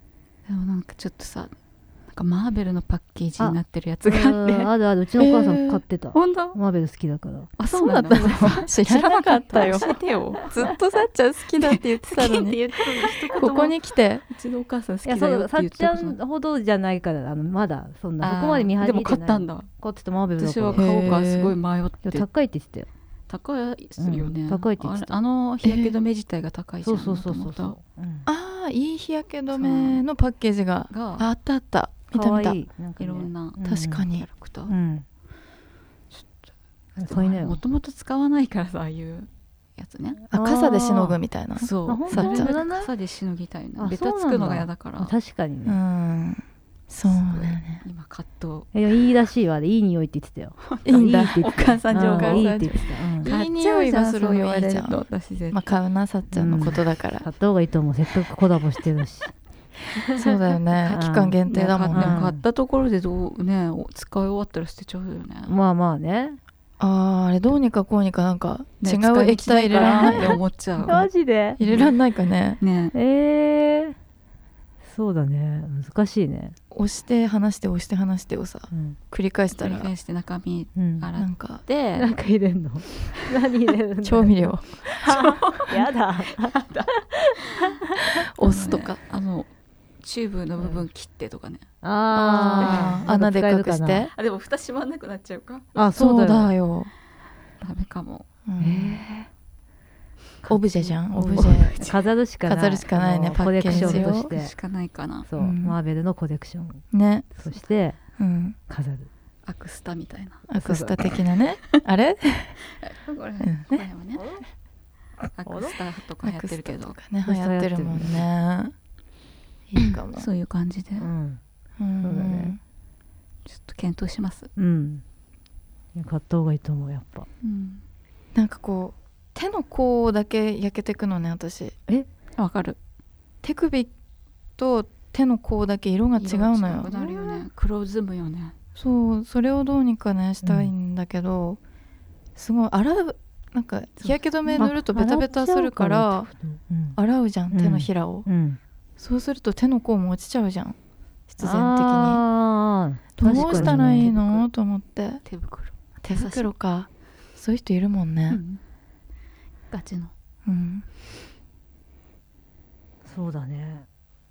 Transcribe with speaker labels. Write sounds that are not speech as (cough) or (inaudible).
Speaker 1: でもなんかちょっとさなんかマーベルのパッケージになってるやつがあっ
Speaker 2: うん
Speaker 1: て
Speaker 2: あるあるうちのお母さん買ってた、
Speaker 1: 本当
Speaker 2: マーベル好きだから
Speaker 1: あ
Speaker 3: そうだった
Speaker 1: んだ
Speaker 3: 知らなかったよ
Speaker 1: 教えて (laughs) よ
Speaker 3: ずっとさっちゃん好きだって言ってたのに
Speaker 1: 言ってた
Speaker 3: ここに来て
Speaker 1: うちのお母さん好
Speaker 2: いや
Speaker 1: き
Speaker 2: そ
Speaker 1: だよ
Speaker 2: う
Speaker 1: って
Speaker 2: さっ
Speaker 1: 言っ
Speaker 2: ち
Speaker 1: た
Speaker 2: ゃ
Speaker 1: ことない
Speaker 2: んほどじゃないからあのまだそんな
Speaker 1: あー
Speaker 2: ここまで見張り
Speaker 1: でも買ったん
Speaker 2: だ
Speaker 1: だ
Speaker 2: 買ってたマーベルだ
Speaker 1: 私
Speaker 2: から
Speaker 1: はい買おうか
Speaker 3: へー
Speaker 1: すごい迷って
Speaker 2: や高いって言ってたよ
Speaker 1: 高いするよね、
Speaker 2: うん高いって言ってた
Speaker 1: ああの日焼け止め自体が高いじゃ
Speaker 2: そ
Speaker 1: ん、
Speaker 2: うそうそうそう
Speaker 1: 元
Speaker 2: そ
Speaker 1: 々
Speaker 2: う、うん、
Speaker 3: ああいい日焼け止めのパッケージが
Speaker 1: が
Speaker 3: ああったあった見た
Speaker 2: 可
Speaker 3: 見た
Speaker 2: 愛いなんかね
Speaker 1: いろんな
Speaker 3: 確か
Speaker 1: キ
Speaker 3: に
Speaker 1: ャラクター、
Speaker 2: うん
Speaker 1: ち
Speaker 2: うん
Speaker 1: ょっと
Speaker 2: 買いなよ
Speaker 1: もともと使わないからさああいうやつね
Speaker 3: あ傘でしのぐみたいな
Speaker 1: そ
Speaker 2: あ
Speaker 1: う
Speaker 2: 本
Speaker 3: 当
Speaker 1: さっちゃん
Speaker 2: 無駄ない
Speaker 1: 傘でしのぎたいな
Speaker 2: あ
Speaker 1: ベ
Speaker 2: そう
Speaker 1: タ
Speaker 2: なん
Speaker 1: つ
Speaker 2: だ
Speaker 1: くのが嫌だから
Speaker 2: 確かに
Speaker 3: う
Speaker 2: ね、
Speaker 3: んそうだ
Speaker 1: (laughs)
Speaker 3: ね
Speaker 1: 今葛藤
Speaker 2: いやいいらしいわでいい匂いって言ってたよ
Speaker 3: いいんだ
Speaker 2: いいって言
Speaker 3: お
Speaker 2: って
Speaker 3: 母さん情
Speaker 2: うん
Speaker 3: 報
Speaker 2: いいって言ってた、うん
Speaker 3: いい匂いがするのいいじゃん
Speaker 1: 買っちゃうじゃそう言われると私絶対
Speaker 3: まあ買うなさっちゃんのことだから、
Speaker 2: 買った方がいいと思うせっかくコラボしてるし
Speaker 3: そうだよね
Speaker 2: うん
Speaker 3: 期間限定だもん
Speaker 2: ね
Speaker 3: ね
Speaker 2: うん
Speaker 1: 買ったところでどうねお使い終わったら捨てちゃうよね
Speaker 2: まあまあね
Speaker 3: あーあれどうにかこうにかなんか
Speaker 1: ね
Speaker 3: 違う液体入れらんな
Speaker 1: (laughs) 使
Speaker 3: い
Speaker 1: 道って思っちゃ
Speaker 2: (laughs)
Speaker 1: う
Speaker 2: ジで
Speaker 3: 入れらんないかね
Speaker 1: ね
Speaker 2: えー、そうだね難しいね
Speaker 3: 押して離して押して離してをさ
Speaker 2: うん、
Speaker 3: 繰り返した
Speaker 1: 繰り
Speaker 3: ら
Speaker 1: 返して中身
Speaker 2: うん、
Speaker 1: 洗
Speaker 3: な
Speaker 1: っ
Speaker 3: んか
Speaker 1: て
Speaker 2: なんか入れんの何入れるの
Speaker 3: 調味料
Speaker 2: (laughs) やだ
Speaker 3: 押すとか
Speaker 1: あのチューブの部分切ってとかね
Speaker 2: あー
Speaker 3: あー穴で隠
Speaker 2: なんか使
Speaker 3: し
Speaker 2: えるか
Speaker 3: て
Speaker 1: あでも蓋閉まんなくなっちゃうか
Speaker 2: なあ
Speaker 3: そ
Speaker 2: そううだよ
Speaker 3: だよ、
Speaker 1: ダメかも
Speaker 3: うん
Speaker 2: え
Speaker 3: オブジェじゃんオブジ
Speaker 2: オ
Speaker 3: ェ
Speaker 2: ー飾るしかない
Speaker 3: 飾るしかないね
Speaker 2: あの
Speaker 3: パ
Speaker 2: コレ
Speaker 3: ッケ
Speaker 2: ク
Speaker 3: ージ
Speaker 2: シ
Speaker 3: を
Speaker 2: ョンとして
Speaker 1: しかないかな
Speaker 2: そう、
Speaker 3: うん
Speaker 2: マーベルのコレクション
Speaker 3: ね
Speaker 2: そして
Speaker 3: うん
Speaker 2: 飾る
Speaker 1: アクスタみたいな
Speaker 3: アクスタ的なねあれ
Speaker 1: これ
Speaker 3: うん
Speaker 1: これはねアクスタとかやってるけ
Speaker 3: ア
Speaker 1: ど
Speaker 3: クスタとかね流行ってるもんねいいかも
Speaker 1: そういう感じで
Speaker 2: うん
Speaker 3: うん
Speaker 2: そうだね
Speaker 1: ちょっと検討します
Speaker 2: うんいや買った方がいいと思うやっぱ
Speaker 1: うん
Speaker 3: なんかこう手の甲だけ焼けてくのね私
Speaker 1: わかる
Speaker 3: 手首と手の甲だけ色が違うの
Speaker 1: 色
Speaker 3: よ
Speaker 1: が違くなるよね黒ずむよね
Speaker 3: そうそれをどうにかねしたいんだけど、すごい洗うなんか日焼け止め塗るとベタベタするから
Speaker 2: うん
Speaker 3: 洗うじゃん
Speaker 2: うん
Speaker 3: 手のひらを、
Speaker 2: うん
Speaker 3: そうすると手の甲も落ちちゃうじゃんし必然的に
Speaker 2: 的
Speaker 3: どうしたらいいのと思って
Speaker 1: 手袋、
Speaker 3: 手袋かそういう人いるもん
Speaker 1: う
Speaker 3: ね
Speaker 1: ん、ガチの
Speaker 3: うん、
Speaker 2: そうだね